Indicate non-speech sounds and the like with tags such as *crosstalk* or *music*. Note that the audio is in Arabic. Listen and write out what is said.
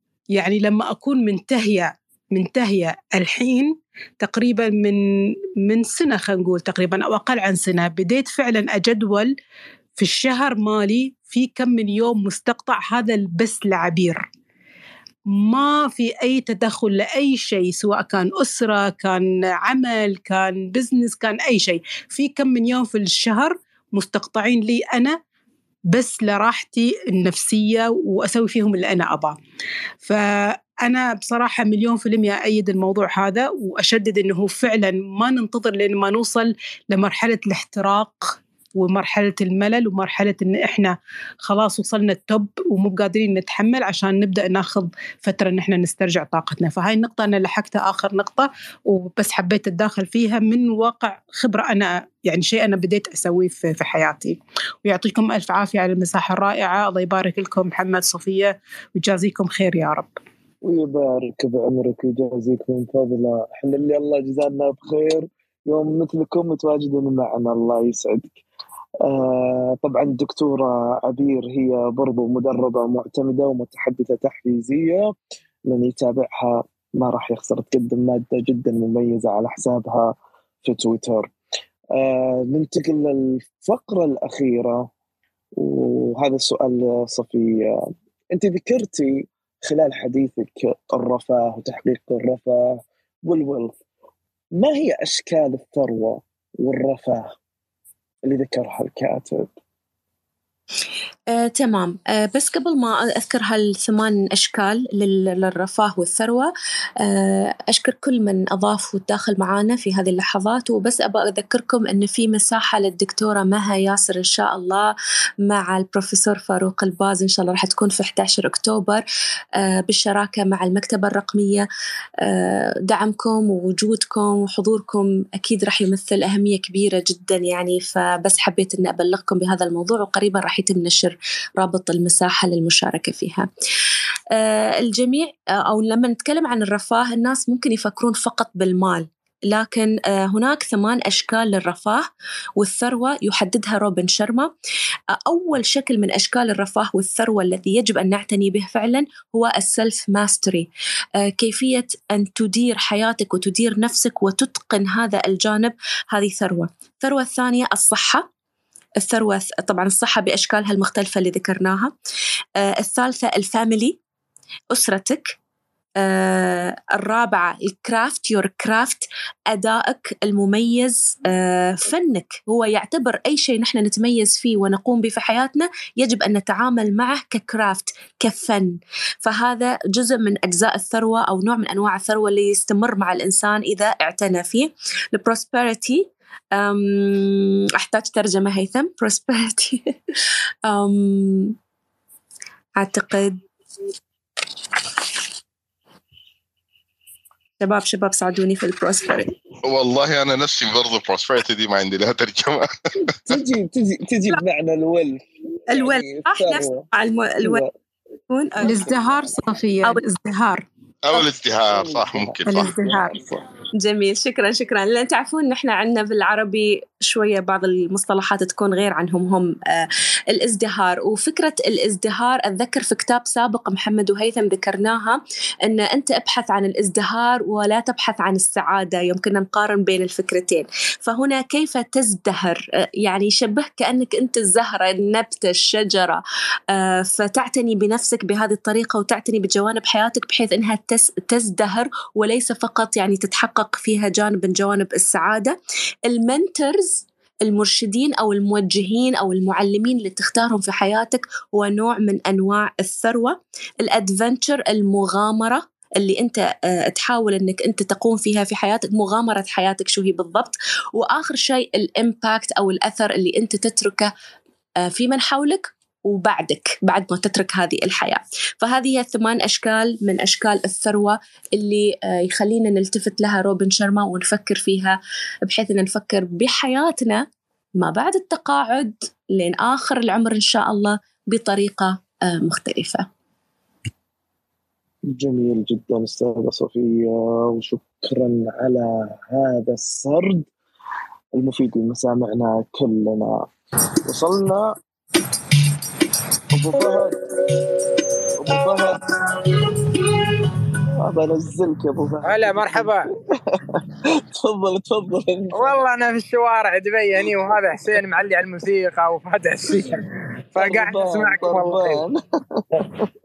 يعني لما أكون منتهية منتهية الحين تقريبا من من سنة خلينا نقول تقريبا أو أقل عن سنة بديت فعلا أجدول في الشهر مالي في كم من يوم مستقطع هذا بس لعبير. ما في أي تدخل لأي شيء سواء كان أسرة كان عمل كان بزنس كان أي شيء. في كم من يوم في الشهر مستقطعين لي أنا بس لراحتي النفسية وأسوي فيهم اللي أنا أبغاه. فأنا بصراحة مليون في المية أيد الموضوع هذا وأشدد أنه فعلا ما ننتظر لين ما نوصل لمرحلة الاحتراق ومرحلة الملل ومرحلة إن إحنا خلاص وصلنا التوب ومو قادرين نتحمل عشان نبدأ ناخذ فترة إن إحنا نسترجع طاقتنا. فهاي النقطة أنا لحقتها آخر نقطة وبس حبيت أتداخل فيها من واقع خبرة أنا يعني شيء أنا بديت أسويه في, في حياتي. ويعطيكم ألف عافية على المساحة الرائعة. الله يبارك لكم. محمد صفية ويجازيكم خير يا رب. ويبارك بعمرك ويجازيك من فضله إحنا اللي الله جزانا بخير. يوم مثلكم متواجدين معنا. الله يسعدك. طبعا الدكتورة عبير هي برضو مدربة معتمدة ومتحدثة تحفيزية. من يتابعها ما راح يخسر تقدم مادة جدا مميزة على حسابها في تويتر. آه ننتقل للفقرة الأخيرة. وهذا السؤال صفية أنت ذكرتي خلال حديثك الرفاه وتحقيق الرفاه والولف ما هي أشكال الثروة والرفاه؟ اللي ذكرها الكاتب. آه، تمام. آه، بس قبل ما أذكر هالثمان أشكال للرفاه والثروة آه، أشكر كل من أضاف وتداخل معنا في هذه اللحظات. وبس أبغى أذكركم أن في مساحة للدكتورة مها ياسر إن شاء الله مع البروفيسور فاروق الباز. إن شاء الله راح تكون في 11 أكتوبر آه، بالشراكة مع المكتبة الرقمية. آه، دعمكم ووجودكم وحضوركم أكيد راح يمثل أهمية كبيرة جدا يعني. فبس حبيت أن أبلغكم بهذا الموضوع وقريبا راح يتم نشر رابط المساحة للمشاركة فيها. آه، الجميع آه، أو لما نتكلم عن الرفاه الناس ممكن يفكرون فقط بالمال لكن آه، هناك ثمان أشكال للرفاه والثروة يحددها روبن شرما. أول شكل من أشكال الرفاه والثروة الذي يجب أن نعتني به فعلا هو السلف ماستري كيفية أن تدير حياتك وتدير نفسك وتتقن هذا الجانب هذه ثروة. الثروة الثانية الصحة. الثروة طبعا الصحة بأشكالها المختلفة اللي ذكرناها. آه الثالثة الفاميلي أسرتك. آه الرابعة الكرافت يور كرافت أدائك المميز. آه فنك هو يعتبر أي شيء نحن نتميز فيه ونقوم به في حياتنا يجب أن نتعامل معه ككرافت كفن. فهذا جزء من أجزاء الثروة أو نوع من أنواع الثروة اللي يستمر مع الإنسان إذا اعتنى فيه. البروسبريتي أم أحتاج ترجمة هيثم prosperity. *laughs* أم أعتقد شباب شباب ساعدوني في البروسبرتي والله أنا نفسي برضه بروسبرتي دي ما عندي لها ترجمة. *laughs* تجي تجي تجي بمعنى الولف الولف يعني صح؟ نفس الولف الازدهار صفيه أو الازدهار. أو الازدهار صح ممكن صح. الازدهار. جميل. شكرا شكرا. لأن تعرفون نحن عندنا بالعربي شوية بعض المصطلحات تكون غير عنهم هم آه الازدهار. وفكرة الازدهار أتذكر في كتاب سابق محمد وهيثم ذكرناها إن أنت أبحث عن الازدهار ولا تبحث عن السعادة. يمكننا نقارن بين الفكرتين. فهنا كيف تزدهر؟ آه يعني يشبه كأنك أنت الزهرة النبتة الشجرة. آه فتعتني بنفسك بهذه الطريقة وتعتني بجوانب حياتك بحيث إنها تزدهر وليس فقط يعني تتحقق فيها جانب من جوانب السعادة. المنترز المرشدين أو الموجهين أو المعلمين اللي تختارهم في حياتك هو نوع من أنواع الثروة الأدفنتشر المغامرة اللي أنت آه، تحاول إنك أنت تقوم فيها في حياتك مغامرة حياتك شو هي بالضبط. وآخر شيء الإمباكت أو الأثر اللي أنت تتركه آه، في من حولك. وبعدك بعد ما تترك هذه الحياة. فهذه هي ثمان أشكال من أشكال الثروة اللي آه، يخلينا نلتفت لها روبن شرما ونفكر فيها بحيث أن نفكر بحياتنا ما بعد التقاعد لين آخر العمر إن شاء الله بطريقة مختلفة. جميل جدا أستاذة صفية وشكرا على هذا السرد المفيد لمسامعنا كلنا. وصلنا ابو فهد ابو فهد بنزلك يا أبو فهد. هلا مرحبا. *laughs* تفضل تفضل. والله أنا في الشوارع دبي يعني وهذا حسين معلي على الموسيقى وفاتح السير فقاعد أسمعكم والله. *laughs*